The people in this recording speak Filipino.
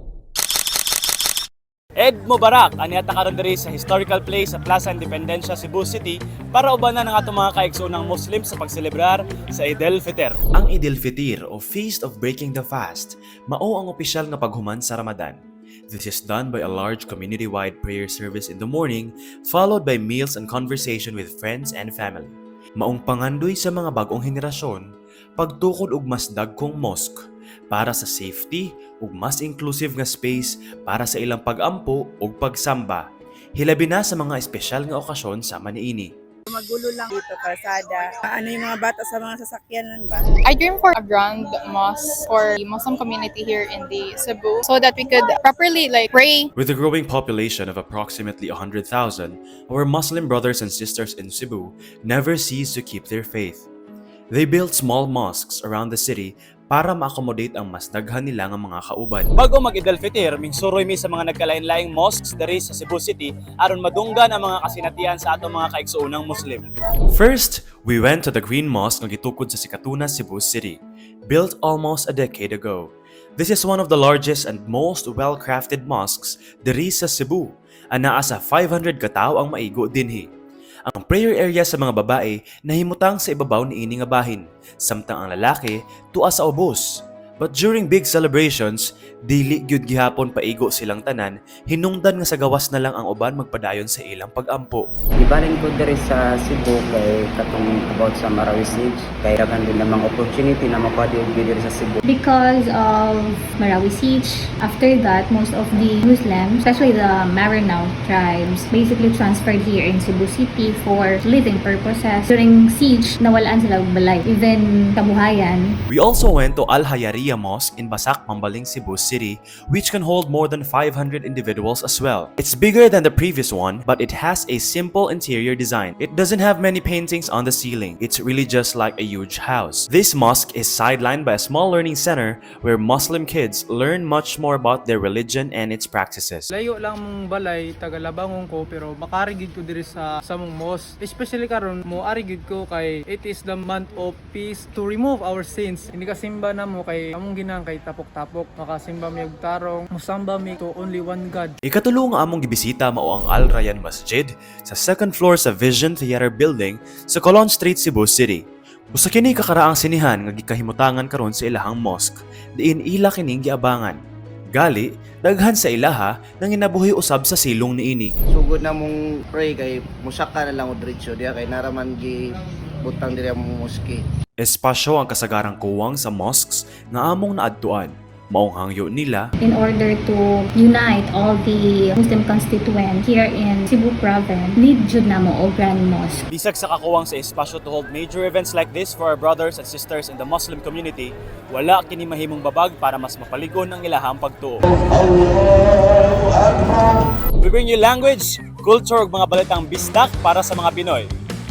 Ed Mubarak, aniata karon diri sa historical place sa Plaza Independencia, Cebu City para ubanan ang atong mga kaigsoonang Muslim sa pagselebrar sa Eid al-Fitr. Ang Eid al-Fitr o Feast of Breaking the Fast mao ang opisyal nga paghuman sa Ramadan. This is done by a large community-wide prayer service in the morning followed by meals and conversation with friends and family. Maong pangandoy sa mga bagong henerasyon, pagtukod og mas dagkong mosque para sa safety ug mas inclusive nga space para sa ilang pag-ampo ug pagsamba. Hilabi na sa mga espesyal nga okasyon sama niini. Magulo lang dito, kalsada. Ano yung mga bata sa mga sasakyan lang ba? I dream for a grand mosque for the Muslim community here in the Cebu so that we could properly like pray With a growing population of approximately 100,000, our Muslim brothers and sisters in Cebu never cease to keep their faith. They built small mosques around the city para ma-accommodate ang mas daghan nila nga mga kauban. Bago mag Eid al-Fitr, mingsuroy mi sa mga nagkalain-laing mosques diri sa Cebu City aron madunggan ang mga kasinatian sa atong mga kaigsoonang Muslim. First, we went to the Green Mosque nga gitukod sa Sikatuna, Cebu City, built almost a decade ago. This is one of the largest and most well-crafted mosques diri sa Cebu. Anaa sa 500 katao ang maigo dinhi. Ang prayer area sa mga babae nahimutang sa ibabaw ni ini nga bahin, samtang ang lalaki tuwa sa ubos. But during big celebrations, dili gyud gihapon paigo silang tanan, hinungdan nga sa gawas na lang ang uban magpadayon sa ilang pagampo. Ibalin ko diri sa Cebu kay katong about sa Marawi Siege kay daghan din namang opportunity na makuha di diri sa Cebu. Because of Marawi siege, after that, most of the Muslims, especially the Maranao tribes, basically transferred here in Cebu City for living purposes. During siege, nawalaan sila og balay. Even kabuhayan, We also went to Al Hayariya Mosque in Basak, Mambaling, Cebu City, which can hold more than 500 individuals as well. It's bigger than the previous one, but it has a simple interior design. It doesn't have many paintings on the ceiling. It's really just like a huge house. This mosque is sidelined by a small learning center where Muslim kids learn much more about their religion and its practices. Layo lang mong balay, tagalabangong ko, pero makarigid ko diri sa sa mong mosque. Especially karon mo arigid ko kay it is the month of peace to remove our sins. Hindi ka simba na mo kay among ginang kay tapok-tapok. Makasimba mi og tarong, musamba mi to only one God. Ikatulo nga among gibisita mao ang Al Rayyan Masjid sa second floor sa Vision Theater Building sa Colon Street, Cebu City. Usa kini kakaraang sinihan nga gikahimutangan karon sa ilahang mosque, diin ila kining giabangan. Gali, daghan sa ilaha nang inabuhi usab sa silong niini. sugod na mong pray kay musaka na lang o diretso diya kay naraman gi butang diri ang moski. Espasyo ang kasagarang kuwang sa mosques nga among naadtuan. Maong hangyo nila in order to unite all the Muslim constituents here in Cebu province, need jud namo og Grand Mosque. Bisag sa kakuwang sa espasyo to hold major events like this for our brothers and sisters in the Muslim community, wala kini mahimong babag para mas mapaligon ang ilahang pagtuo. We bring you language, culture ug mga balitang bisdak para sa mga Pinoy.